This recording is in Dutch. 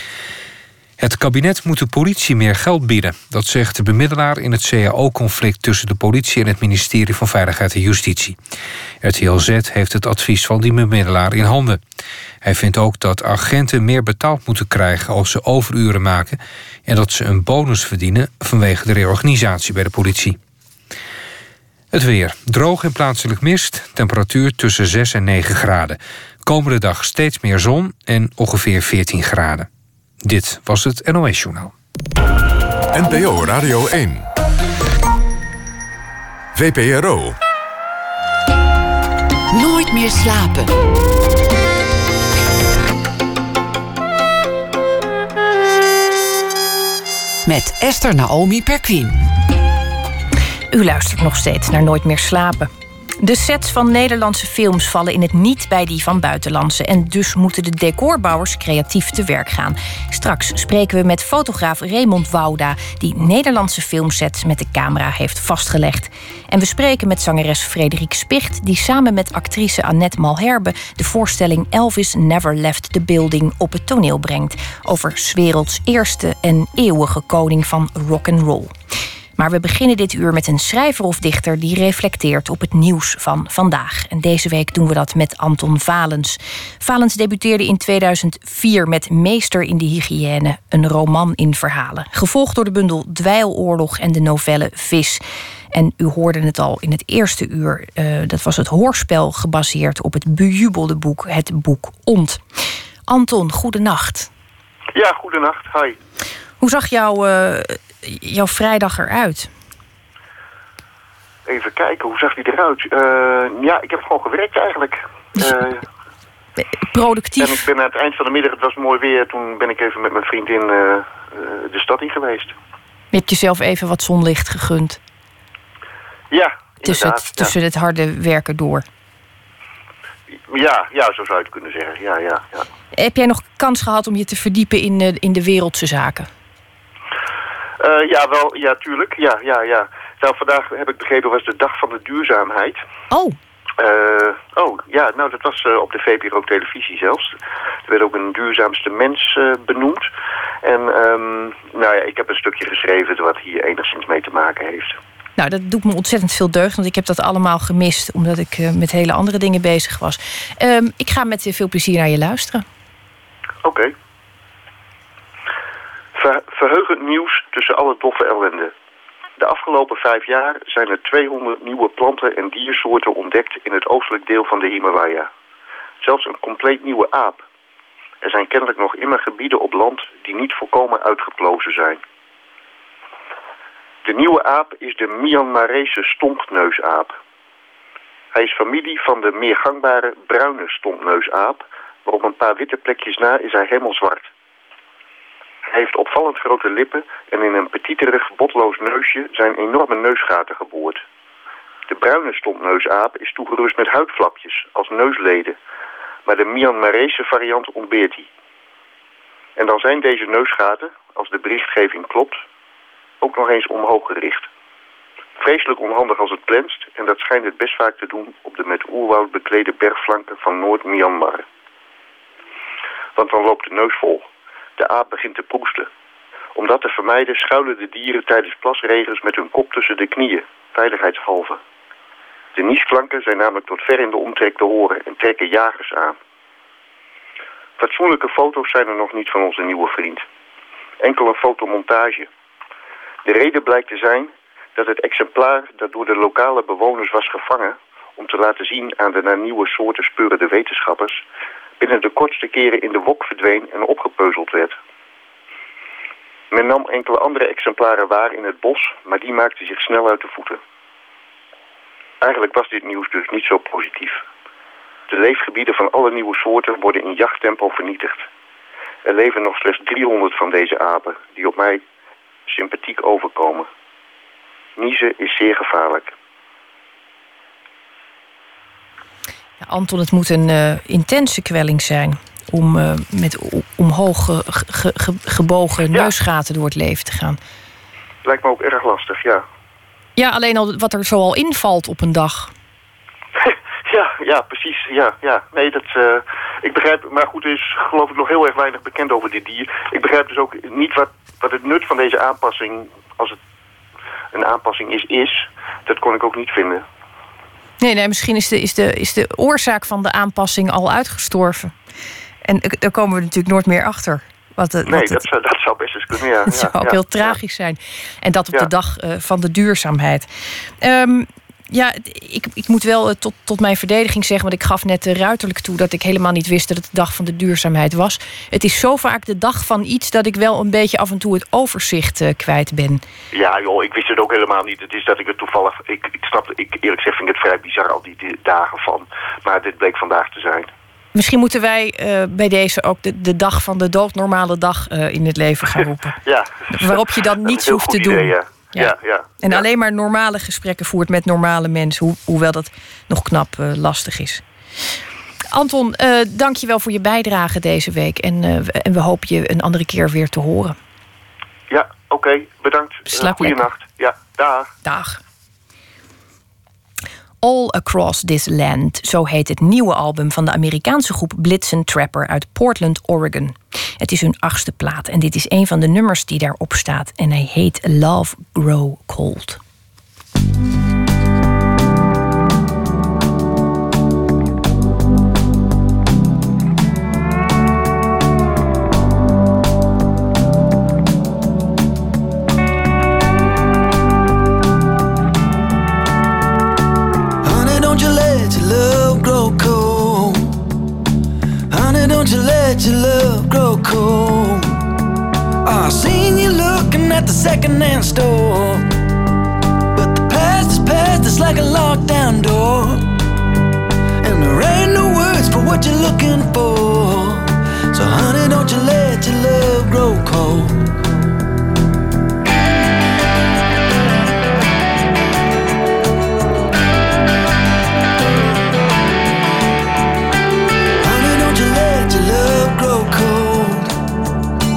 Het kabinet moet de politie meer geld bieden. Dat zegt de bemiddelaar in het CAO-conflict tussen de politie en het ministerie van Veiligheid en Justitie. RTL Z heeft het advies van die bemiddelaar in handen. Hij vindt ook dat agenten meer betaald moeten krijgen als ze overuren maken en dat ze een bonus verdienen vanwege de reorganisatie bij de politie. Het weer. Droog en plaatselijk mist. Temperatuur tussen 6 en 9 graden. Komende dag steeds meer zon en ongeveer 14 graden. Dit was het NOS-journaal. NPO Radio 1. VPRO. Nooit meer slapen. Met Esther Naomi Perquin. U luistert nog steeds naar Nooit meer slapen. De sets van Nederlandse films vallen in het niet bij die van buitenlandse. En dus moeten de decorbouwers creatief te werk gaan. Straks spreken we met fotograaf Raymond Wouda, die Nederlandse filmsets met de camera heeft vastgelegd. En we spreken met zangeres Frederik Spicht, die samen met actrice Annette Malherbe de voorstelling Elvis Never Left the Building op het toneel brengt. Over 's werelds eerste en eeuwige koning van rock and roll. Maar we beginnen dit uur met een schrijver of dichter die reflecteert op het nieuws van vandaag. En deze week doen we dat met Anton Valens. Valens debuteerde in 2004 met Meester in de Hygiëne, een roman in verhalen. Gevolgd door de bundel Dweiloorlog en de novelle Vis. En u hoorde het al in het eerste uur. Uh, dat was het hoorspel gebaseerd op het bejubelde boek, het boek Ont. Anton, goedenacht. Ja, goedenacht. Hi. Hoe zag jouw uh, jouw vrijdag eruit? Even kijken, hoe zag die eruit? Uh, ja, ik heb gewoon gewerkt eigenlijk. Uh, Productief? En ik ben aan het eind van de middag, het was mooi weer... toen ben ik even met mijn vriendin uh, de stad in geweest. Je hebt jezelf even wat zonlicht gegund? Ja, Tussen, het, tussen het harde werken door? Ja, ja, zo zou je het kunnen zeggen. Ja, ja, ja. Heb jij nog kans gehad om je te verdiepen in, in de wereldse zaken? Uh, ja, wel, ja, tuurlijk. Ja, ja, ja. Nou, vandaag heb ik begrepen was de dag van de duurzaamheid. Oh. Uh, oh, ja, nou dat was uh, op de VPRO televisie zelfs. Er werd ook een duurzaamste mens uh, benoemd. En um, nou ja, ik heb een stukje geschreven wat hier enigszins mee te maken heeft. Nou, dat doet me ontzettend veel deugd, want ik heb dat allemaal gemist... omdat ik met hele andere dingen bezig was. Um, ik ga met veel plezier naar je luisteren. Oké. Okay. Ver verheugend nieuws tussen alle doffe ellende. De afgelopen vijf jaar zijn er 200 nieuwe planten- en diersoorten ontdekt in het oostelijk deel van de Himalaya. Zelfs een compleet nieuwe aap. Er zijn kennelijk nog immer gebieden op land die niet volkomen uitgeplozen zijn. De nieuwe aap is de Myanmarese stompneusaap. Hij is familie van de meer gangbare bruine stompneusaap, maar op een paar witte plekjes na is hij helemaal zwart. Heeft opvallend grote lippen en in een petiterig, botloos neusje zijn enorme neusgaten geboord. De bruine stompneusaap is toegerust met huidflapjes als neusleden, maar de Myanmarese variant ontbeert die. En dan zijn deze neusgaten, als de berichtgeving klopt, ook nog eens omhoog gericht. Vreselijk onhandig als het plenst en dat schijnt het best vaak te doen op de met oerwoud beklede bergflanken van Noord-Myanmar. Want dan loopt de neus vol. De aap begint te proesten. Om dat te vermijden schuilen de dieren tijdens plasregels met hun kop tussen de knieën, veiligheidshalve. De niesklanken zijn namelijk tot ver in de omtrek te horen en trekken jagers aan. Fatsoenlijke foto's zijn er nog niet van onze nieuwe vriend. Enkel een fotomontage. De reden blijkt te zijn dat het exemplaar dat door de lokale bewoners was gevangen... om te laten zien aan de naar nieuwe soorten speurende wetenschappers binnen de kortste keren in de wok verdween en opgepeuzeld werd. Men nam enkele andere exemplaren waar in het bos, maar die maakten zich snel uit de voeten. Eigenlijk was dit nieuws dus niet zo positief. De leefgebieden van alle nieuwe soorten worden in jachttempo vernietigd. Er leven nog slechts 300 van deze apen, die op mij sympathiek overkomen. Niezen is zeer gevaarlijk. Ja, Anton, het moet een uh, intense kwelling zijn om uh, met omhoog ge, ge, ge, gebogen ja. neusgaten door het leven te gaan. Lijkt me ook erg lastig, ja. Ja, alleen al wat er zoal invalt op een dag. ja, ja, precies. Ja, ja. Nee, dat, uh, ik begrijp, maar goed, er is geloof ik nog heel erg weinig bekend over dit dier. Ik begrijp dus ook niet wat, wat het nut van deze aanpassing, als het een aanpassing is, is. Dat kon ik ook niet vinden. Nee, nee, misschien is de, is, de, is de oorzaak van de aanpassing al uitgestorven. En daar komen we natuurlijk nooit meer achter. Wat, nee, wat dat, zou, dat zou best eens kunnen, ja. Het zou ook ja, heel tragisch zijn. En dat op de dag uh, van de duurzaamheid. Um, ja, ik, ik moet wel tot, tot mijn verdediging zeggen... want ik gaf net ruiterlijk toe dat ik helemaal niet wist... dat het de dag van de duurzaamheid was. Het is zo vaak de dag van iets... dat ik wel een beetje af en toe het overzicht uh, kwijt ben. Ja, joh, ik wist het ook helemaal niet. Het is dat ik het toevallig... Ik, ik snap, ik, eerlijk gezegd vind ik het vrij bizar al die, die dagen van. Maar dit bleek vandaag te zijn. Misschien moeten wij uh, bij deze ook de, de dag van de doodnormale dag uh, in het leven gaan roepen. ja. Waarop je dan niets hoeft te idee, doen. Ja. Ja. Ja, en ja. alleen maar normale gesprekken voert met normale mensen, ho hoewel dat nog knap uh, lastig is. Anton, uh, dank je wel voor je bijdrage deze week. En, uh, en we hopen je een andere keer weer te horen. Ja, oké. Okay, bedankt. Slaap Goeienacht. Ja, dag. Dag. All Across This Land, zo heet het nieuwe album van de Amerikaanse groep Blitzen Trapper uit Portland, Oregon. Het is hun achtste plaat en dit is een van de nummers die daarop staat en hij heet Love Grow Cold. Grow cold. I seen you looking at the secondhand store. But the past is past, it's like a lockdown door. And there ain't no words for what you're looking for. So, honey, don't you let your love grow cold